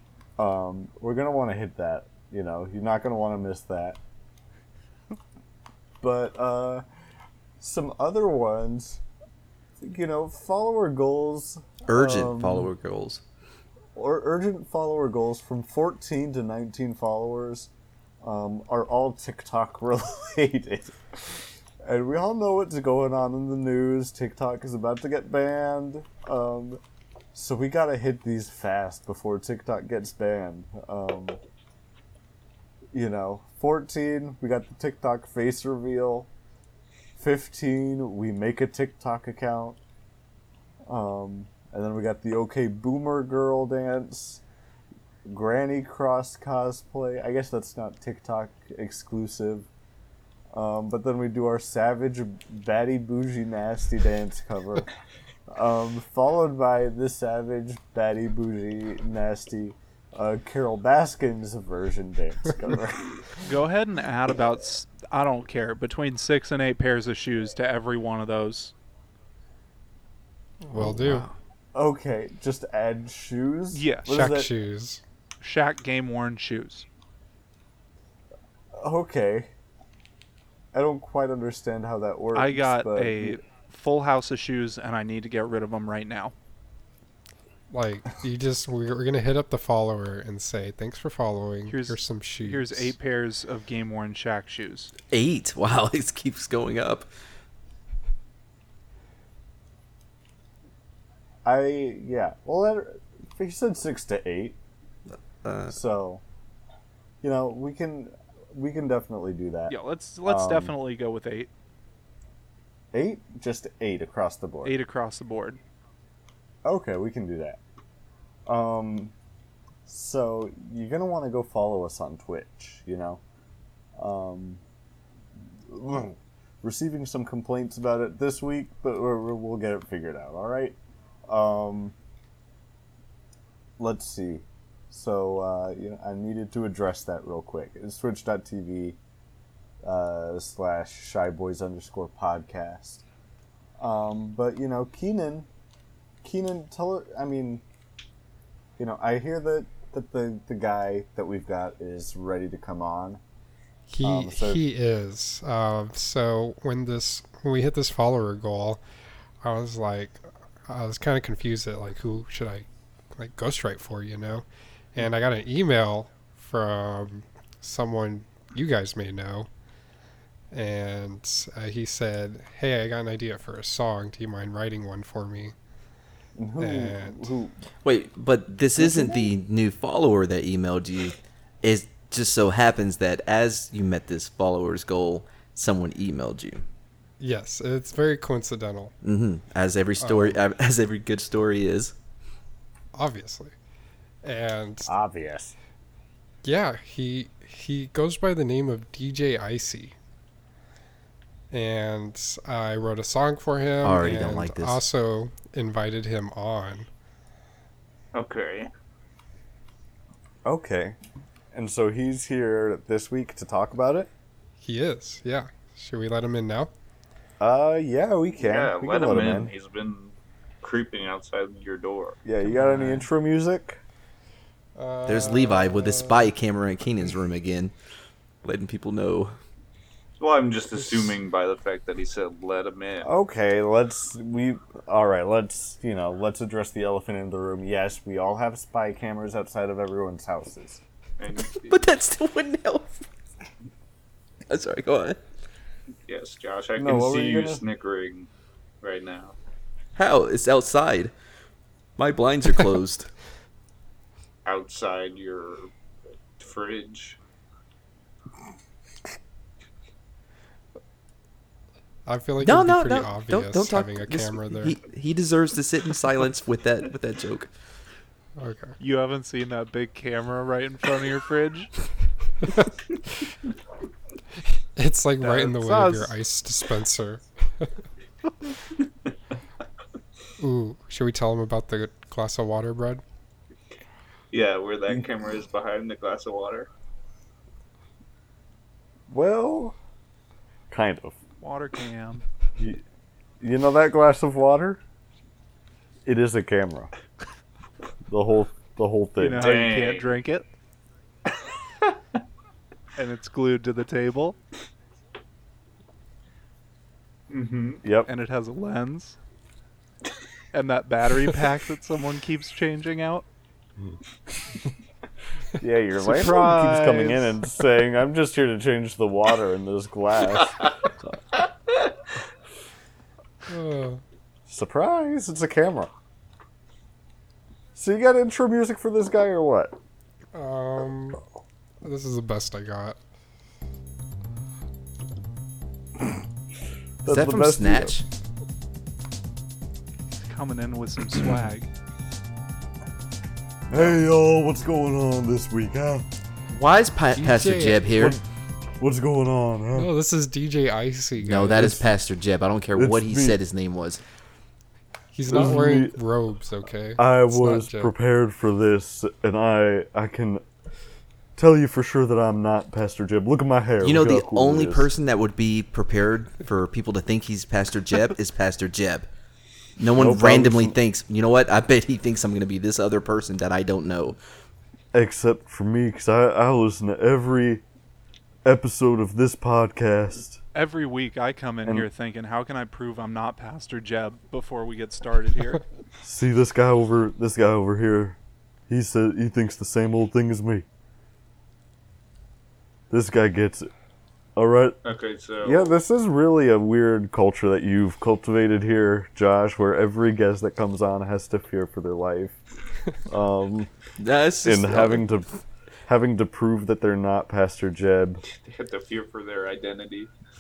Um, we're going to want to hit that. You know, you're not going to want to miss that. But uh, some other ones you know, follower goals Urgent Um, follower goals. or urgent follower goals from 14 to 19 followers um, are all TikTok related. And we all know what's going on in the news. TikTok is about to get banned. Um, so we got to hit these fast before TikTok gets banned. Um, you know, 14, we got the TikTok face reveal. 15, we make a TikTok account. Um, and then we got the OK Boomer Girl dance, Granny Cross cosplay. I guess that's not TikTok exclusive. Um, but then we do our Savage Batty Bougie Nasty dance cover, um, followed by the Savage Batty Bougie Nasty uh, Carol Baskin's version dance cover. Go ahead and add about s- I don't care between six and eight pairs of shoes to every one of those. Will do. okay, just add shoes? Yeah. What is Shack that? shoes. Shaq game worn shoes. Okay. I don't quite understand how that works. I got but- a full house of shoes and I need to get rid of them right now. Like you just we're, we're gonna hit up the follower and say thanks for following. Here's- Here's, some shoes. Here's eight pairs of game worn Shaq shoes. Eight. Wow, it keeps going up. I yeah. Well, that, he said six to eight, Uh, so you know we can we can definitely do that. Yeah, let's let's Um, definitely go with eight. Eight, just eight across the board. Eight across the board. Okay, we can do that. Um, so you're gonna want to go follow us on Twitch. You know, um, receiving some complaints about it this week, but we're, we're- we'll get it figured out. All right. Um, let's see. So uh, you know, I needed to address that real quick. It's Twitch.tv uh, slash shyboys underscore podcast. Um, but you know, Keenan Keenan, tell her. I mean, you know, I hear that that the the guy that we've got is ready to come on. He Um, so- he is. Um, so when this when we hit this follower goal, I was like, I was kind of confused at like who should I like ghostwrite for, you know? And I got an email from someone you guys may know, and uh, he said, "Hey, I got an idea for a song. Do you mind writing one for me?" And who? And- Who? wait, but this isn't the new follower that emailed you. It just so happens that as you met this follower's goal, someone emailed you. Yes, it's very coincidental, hmm As every story, Oh. as every good story is. obviously, and Obvious. Yeah, he he goes by the name of DJ Icy. And I wrote a song for him. I already and don't like this. Also invited him on. Okay. Okay. And so he's here this week to talk about it. He is, yeah. Should we let him in now? Uh, yeah, we can. Yeah, we let, him, can in. He's been creeping outside your door. Yeah, you got any intro music? Uh, There's Levi with his spy camera in Keenan's room again, letting people know. Well, I'm just assuming by the fact that he said let him in. Okay, let's we all right. Let's you know, let's address the elephant in the room. Yes, we all have spy cameras outside of everyone's houses. And, But that still wouldn't help. I'm sorry, go on. yes, Josh, I No, can what were see you you gonna- snickering right now. How? It's outside. My blinds are closed. outside your fridge. I feel like no, it'd be no, pretty no. obvious Don't, don't talk. having a just- camera there. He, he deserves to sit in silence with that with that joke. Okay. You haven't seen that big camera right in front of your fridge? It's like right in the That's way of us. your ice dispenser. Ooh, should we tell him about the glass of water, Brad? Yeah, where that camera is behind the glass of water. Well, kind of. Water cam. You know that glass of water? It is a camera. The whole the whole thing. You know how you Dang. can't drink it? and it's glued to the table, Mm-hmm. yep. and it has a lens. And that battery pack that someone keeps changing out. Yeah, your landlord keeps coming in Surprise. and saying, "I'm just here to change the water in this glass." Oh, Surprise! It's a camera. So you got intro music for this guy or what? um, this is the best I got. Is that the from best you Snatch? It's coming in with some swag. have. Hey y'all, what's going on this week, huh? Why is pa- You Pastor did. Jeb here? What's going on, No, Oh, this is DJ Icy. Guys. No, that is Pastor Jeb. I don't care it's what he me. said his name was. He's this not is wearing me. robes. Okay. I It's not was Jeb. prepared for this, and I I can tell you for sure that I'm not Pastor Jeb. Look at my hair. You know, Look how the cool it only is. person that would be prepared for people to think he's Pastor Jeb is Pastor Jeb. No one No problem. randomly thinks, you know what? I bet he thinks I'm going to be this other person that I don't know. except for me, because I I listen to every episode of this podcast. Every week I come in And- here thinking, how can I prove I'm not Pastor Jeb before we get started here? See this guy over this guy over here. He said he thinks the same old thing as me. This guy gets it. All right. Okay, so Yeah, this is really a weird culture that you've cultivated here, Josh, where every guest that comes on has to fear for their life. Um, That's and having to having to prove that they're not Pastor Jeb. they have to fear for their identity.